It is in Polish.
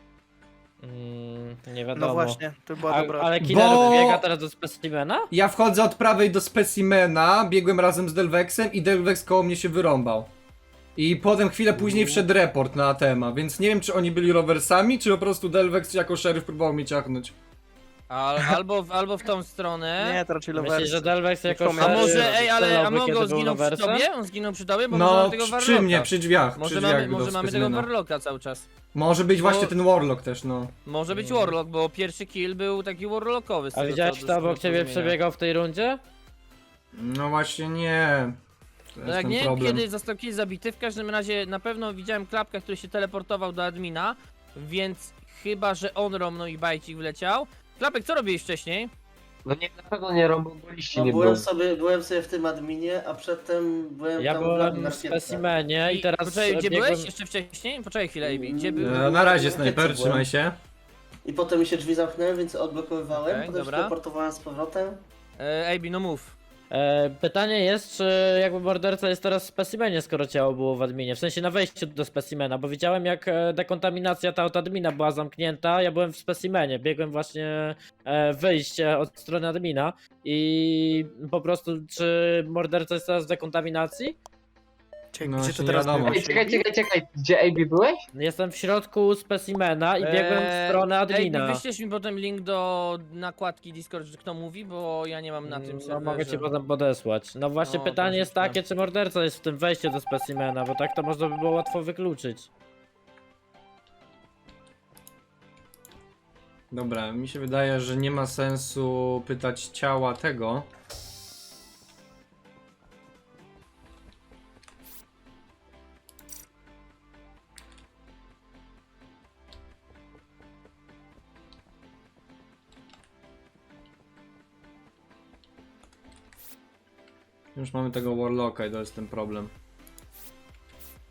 mm, nie wiadomo. No właśnie, to była A, dobra. ale killer Bo- biega teraz do specimena? Ja wchodzę od prawej do specimena, biegłem razem z Delvexem i Delvex koło mnie się wyrąbał. I potem chwilę później wszedł report na ATM-a, więc nie wiem czy oni byli rowersami, czy po prostu Delvex jako szeryf próbował mnie ciachnąć. Al, albo, w, albo w tą stronę. Nie, to raczej Myślisz, że Delvex jako Tylko A może, ej, ale a kiedy był zginął przy tobie? On zginął przy tobie? Bo może mamy No, tego przy, Warlocka. mnie, przy drzwiach. Może przy mamy, drzwiach może do mamy tego. Warlocka cały czas. Może być właśnie ten Warlock też, no. Może być. Warlock, bo pierwszy kill był taki Warlockowy. z A tego, widziałeś co kto obok ciebie przebiegał w tej rundzie? No właśnie nie. To No jest jak ten nie wiem problem. kiedy został kill zabity, w każdym razie na pewno widziałem klapkę, który się teleportował do admina, więc chyba, że on romnął i bajcik wleciał. Klapek, co robiłeś wcześniej? No nie, na pewno nie rąbą, bo liści No, nie byłem, było. sobie, byłem sobie w tym adminie, a przedtem byłem Ja tam byłem na w świetce. specimenie i teraz Poczekaj, gdzie biegłem... byłeś jeszcze wcześniej? Poczekaj chwilę, Amy. Gdzie był? E, na razie Na snajper, trzymaj się. I potem mi się drzwi zamknęły, więc odblokowywałem, Okej, potem dobra. się teleportowałem z powrotem. E, no mów. E, pytanie jest, czy jakby morderca jest teraz w specimenie, skoro ciało było w adminie, w sensie na wejściu do specimena, bo widziałem jak e, dekontaminacja ta od admina była zamknięta, ja byłem w specimenie, biegłem właśnie e, wyjście od strony admina. I po prostu czy morderca jest teraz w dekontaminacji? Czekaj, No gdzie to teraz wiadomo. było? Ej, czekaj, czekaj, czekaj, gdzie AB byłeś? Jestem w środku specimena i biegłem w Eee, stronę Ej, admina. wyślesz mi potem link do nakładki Discord, że kto mówi, bo ja nie mam na tym No, serwerze. mogę ci potem podesłać. No właśnie No, pytanie proszę jest cię. takie, czy morderca jest w tym wejściu do specimena, bo tak to można by było łatwo wykluczyć. Dobra, mi się wydaje, że nie ma sensu pytać ciała tego. Już mamy tego Warlocka i to jest ten problem.